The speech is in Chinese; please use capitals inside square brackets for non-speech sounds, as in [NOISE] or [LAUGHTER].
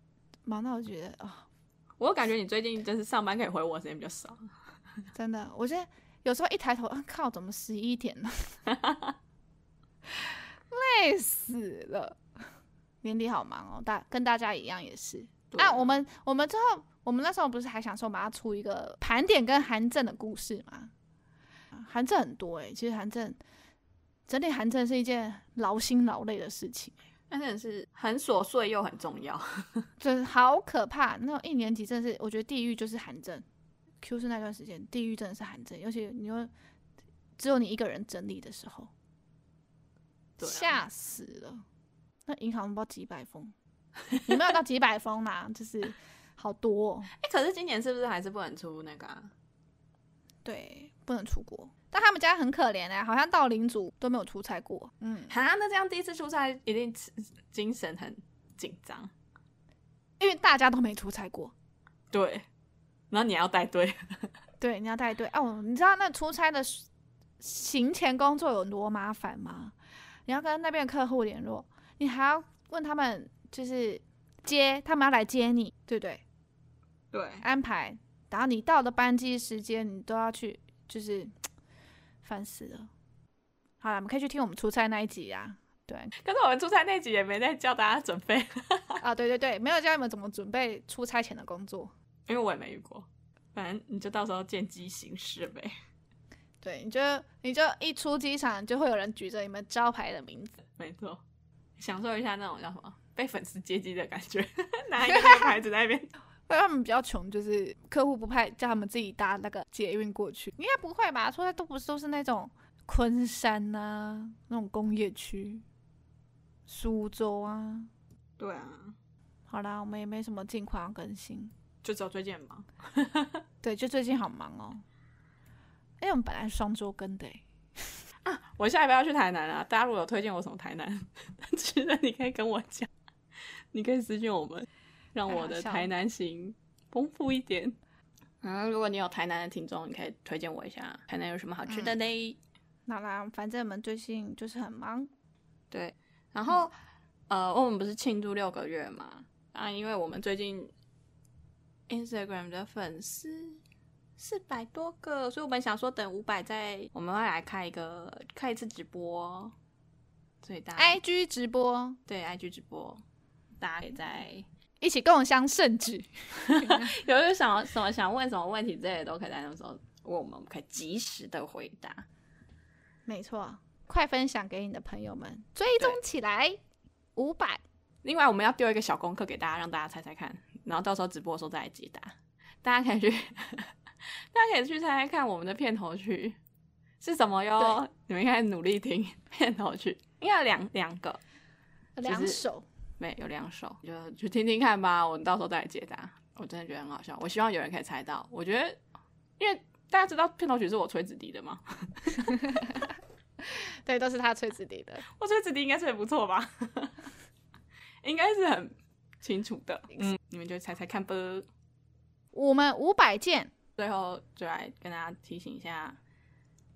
忙到我觉得啊、我感觉你最近就是上班可以回我的时间比较少，真的，我觉得有时候一抬头，啊靠，怎么十一点了？ [LAUGHS] 累死了！ [LAUGHS] 年底好忙哦，大跟大家一样也是。对啊，我们我们之后，我们那时候不是还想说我们要出一个盘点跟韩正的故事吗？啊，韩正很多哎、其实韩正整理韩正是一件劳心劳累的事情，欸但真的是很琐碎又很重要。 [LAUGHS] 真的好可怕。那种一年级真的是，我觉得地狱就是韩正，Q 是那段时间地狱真的是韩正，尤其你又只有你一个人整理的时候，对啊吓、死了。那银行不知道几百封，有没有到几百封啦、就是好多、哦。哎、可是今年是不是还是不能出那个、啊？对，不能出国。但他们家很可怜哎、好像到领主都没有出差过。嗯，哈，那这样第一次出差一定精神很紧张。因为大家都没出差过。对，然后你还要带队， [LAUGHS] 对，你要带队哦。你知道那出差的行前工作有多麻烦吗？你要跟那边的客户联络，你还要问他们，就是接他们要来接你，对不对？对，安排，然后你到了班机时间，你都要去，就是烦死了。好了，我们可以去听我们出差那一集啊。对，可是我们出差那集也没在教大家准备， [LAUGHS] 啊，对对对，没有教你们怎么准备出差前的工作。因为我也没遇过。反正你就到时候见机行事呗。对，你就你就一出机场，就会有人举着你们招牌的名字。没错，享受一下那种叫什么被粉丝接机的感觉， [LAUGHS] 拿一个那个牌子在那边。因为他们比较穷，就是客户不派，叫他们自己搭那个捷运过去。应该不会吧？出差都不是都是那种昆山呐、那种工业区，苏州啊。对啊，好啦，我们也没什么近况要更新。就只有最近很忙。对，就最近好忙哦。哎、我们本来是双周更的、欸，我下一步要去台南啊，大家如果有推荐我什么台南 [LAUGHS] 吃的，你可以跟我讲，你可以私信我们，让我太的好笑了台南行丰富一点。 [LAUGHS] 啊，如果你有台南的听众，你可以推荐我一下，台南有什么好吃的嘞？好啦，反正我们最近就是很忙。对，然后呃，我们不是庆祝六个月嘛？啊，因为我们最近 Instagram 的粉丝四百多个，所以我们想说等五百再，我们会来开一个开一次直播，所以大家 IG 直播，对 IG 直播，大家可以在一起共襄盛举。有有想什么想问什么问题之类的，都可以在那时候问我们，我们可以及时的回答。没错，快分享给你的朋友们，追踪起来。五百，另外，我们要丢一个小功课给大家，让大家猜猜看，然后到时候直播的时候再来解答。大家可以去， [LAUGHS] 大家可以去猜猜看我们的片头曲是什么哟对。你们应该努力听片头曲，应该有两两个，两手。没有两首，就去听听看吧。我们到时候再来解答。我真的觉得很好笑，我希望有人可以猜到。我觉得，因为大家知道片头曲是我吹子笛的嘛，对，都是他吹子笛的，我吹子笛应该吹的不错吧？ [LAUGHS] 应该是很清楚的。嗯，你们就猜猜看吧。我们五百件，最后就来跟大家提醒一下，